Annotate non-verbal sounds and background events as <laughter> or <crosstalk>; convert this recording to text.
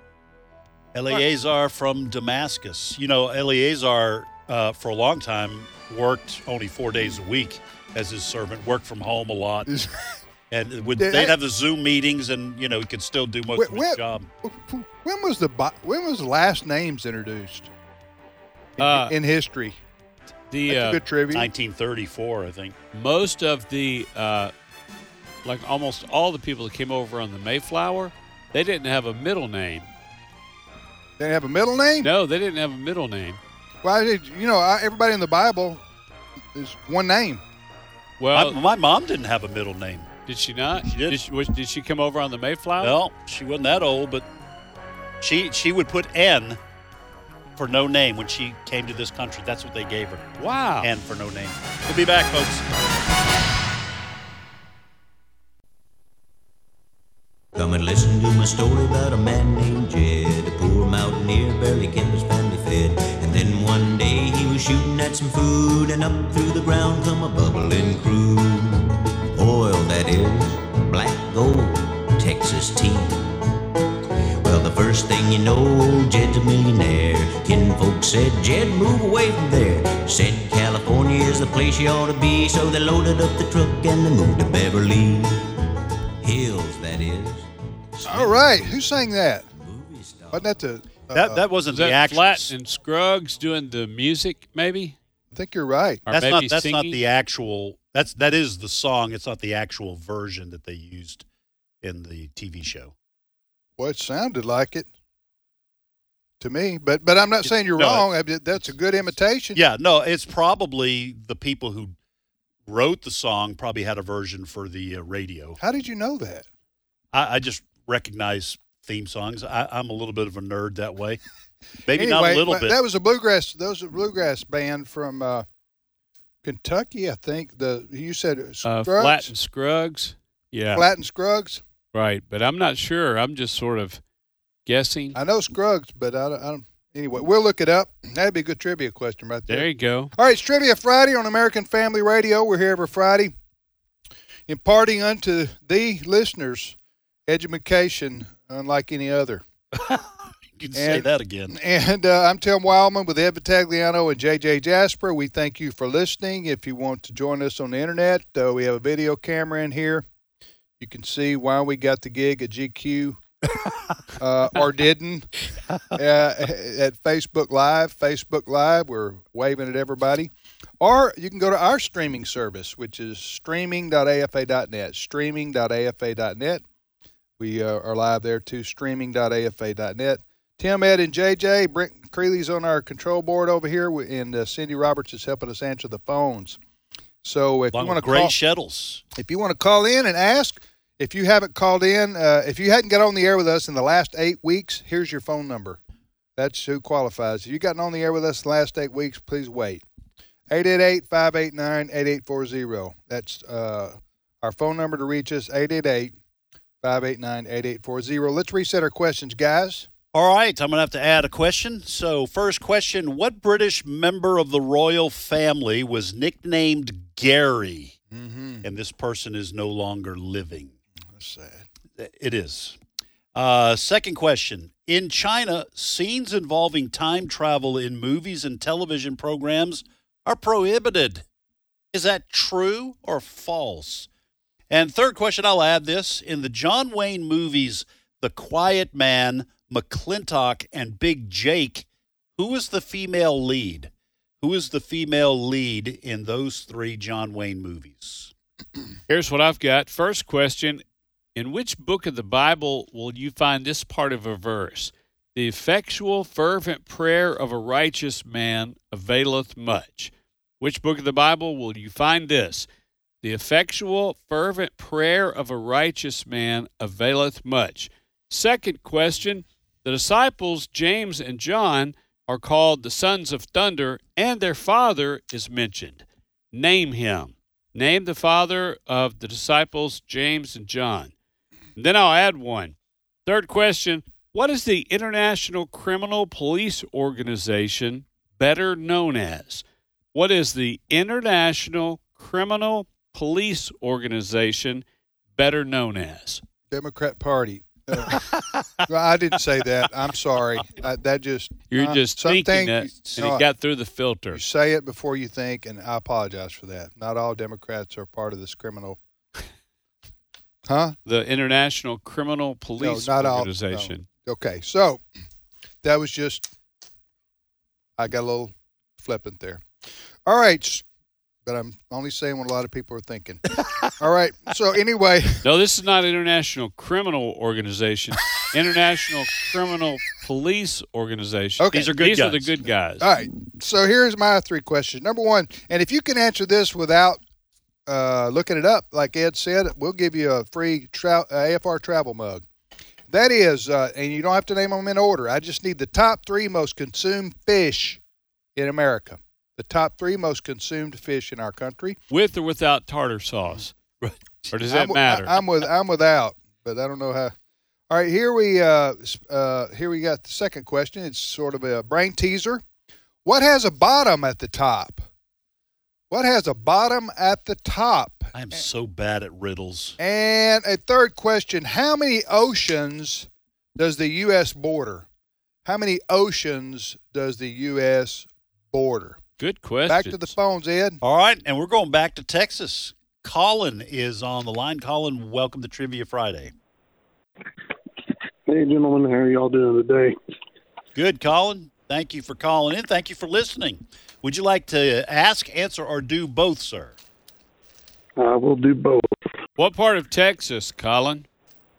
Eleazar from Damascus. You know, Eleazar uh, for a long time worked only four days a week as his servant, worked from home <laughs> a lot. and would, Did they'd I- have the Zoom meetings and, you know, he could still do most Wh- of his wh- job. When was the bo- when was last names introduced in, Uh, in history? The That's uh, a good trivia. 1934, I think. most of the uh, like almost all the people that came over on the Mayflower, they didn't have a middle name. They have a middle name. No, they didn't have a middle name. Why did you know I, everybody in the Bible is one name? Well, my, my mom didn't have a middle name. did she not? She did. she, was, did she come over on the Mayflower? No, she wasn't that old, but she she would put N for no name when she came to this country. That's what they gave her. Wow. N for no name. We'll be back, folks. Come and listen to my story about a man named Jed, a poor mountaineer, barely kept his family fed. And then one day he was shooting at some food, and up through the ground come a bubbling crude. Oil, that is, black gold, Texas tea. Well, the first thing you know, old Jed's a millionaire. Kin folks said, Jed, move away from there. Said California is the place you ought to be, so they loaded up the truck and they moved to Beverly Hills, that is. All right, who sang that? Movie star. Wasn't that the? uh, That that wasn't Is the that actress. Flat and Scruggs doing the music, maybe? I think you're right. Or that's maybe not that's not singing? the actual. That's that is the song. It's not the actual version that they used in the TV show. Well, it sounded like it to me, but but I'm not saying you're No, wrong. I mean, That's a good imitation. Yeah, no, it's probably the people who wrote the song probably had a version for the uh, radio. How did you know that? I, I just recognize theme songs. I, I'm a little bit of a nerd <laughs> that way. Maybe not a Anyway, little but bit. That was a bluegrass. Those a bluegrass band from uh, Kentucky, I think. The you said it was Uh, Scruggs, Flat and Scruggs. Yeah. Flat and Scruggs. Right. But I'm not sure. I'm just sort of guessing. I know Scruggs, but I don't, I don't. Anyway, we'll look it up. That'd be a good trivia question right there. There you go. All right, it's Trivia Friday on American Family Radio. We're here every Friday, imparting unto the listeners education unlike any other. <laughs> you can say and- that again. <laughs> And uh, I'm Tim Wildman with Ed Vitagliano and JJ Jasper. We thank you for listening. If you want to join us on the internet, uh, we have a video camera in here. You can see why we got the gig at GQ <laughs> uh, or didn't uh, <laughs> at Facebook Live. Facebook Live, we're waving at everybody. Or you can go to our streaming service, which is streaming.afa.net. Streaming.afa.net. We uh, are live there too, streaming.afa.net. Tim, Ed, and JJ. Brent Creeley's on our control board over here, wi- and uh, Cindy Roberts is helping us answer the phones. So if Along you want with to Gray call, Shettles. if you want to call in and ask, if you haven't called in, uh, if you hadn't got on the air with us in the last eight weeks, here's your phone number. That's who qualifies. If you've gotten on the air with us the last eight weeks, please wait. 888 589 8840. That's uh, our phone number to reach us 888 589 8840. Let's reset our questions, <laughs> guys. All right, I'm going to have to add a question. So, first question What British member of the royal family was nicknamed Gary? Mm-hmm. And this person is no longer living. That's sad. It is. Uh, second question. In China, scenes involving time travel in movies and television programs are prohibited. Is that true or false? And third question, I'll add this. In the John Wayne movies, The Quiet Man, McClintock, and Big Jake, who was the female lead? Who was the female lead in those three John Wayne movies? Here's what I've got. First question In which book of the Bible will you find this part of a verse? The effectual, fervent prayer of a righteous man availeth much. Which book of the Bible will you find this? The effectual, fervent prayer of a righteous man availeth much. Second question The disciples, James and John, are called the sons of thunder, and their father is mentioned. Name him. Name the father of the disciples James and John. And then I'll add one. Third question What is the International Criminal Police Organization better known as? What is the International Criminal police organization, better known as. Democrat Party. Uh, well, I didn't say that. I'm sorry. I, that just You're uh, just some thinking things that, you- and no, it got through the filter. you say it before you think, and I apologize for that. Not all Democrats are part of this criminal. Huh? The International Criminal Police not all- no. Organization. Okay, so that was just I got a little flippant there. All right, s- but I'm only saying what a lot of people are <laughs> thinking. all right, so anyway, <laughs> No, this is not International Criminal Organization. International Criminal Police Organization. Okay. These are good These are the guys. good guys. all right. So here's my three questions. Number one, and if you can answer this without uh, looking it up, like Ed said, we'll give you a free tra- uh, AFR travel mug. That is, uh, and you don't have to name them in order. I just need the top three most consumed fish in America. The top three most consumed fish in our country. With or without tartar sauce? Or does I'm, that wi- matter? I, am with I'm without, but I don't know how. All right, here we uh, s- uh, here we got the second question. It's sort of a brain teaser. What has a bottom at the top? What has a bottom at the top? I am so bad at riddles. And a third question: How many oceans does the U.S. border? How many oceans does the U.S. border? Good question. Back to the phones, Ed. All right, and we're going back to Texas. Colin is on the line. Colin, welcome to Trivia Friday. Hey, gentlemen, how are y'all doing today? Good, Colin. Thank you for calling in. Thank you for listening. Would you like to ask, answer, or do both, sir? I will Uh, do both. What part of Texas, Colin?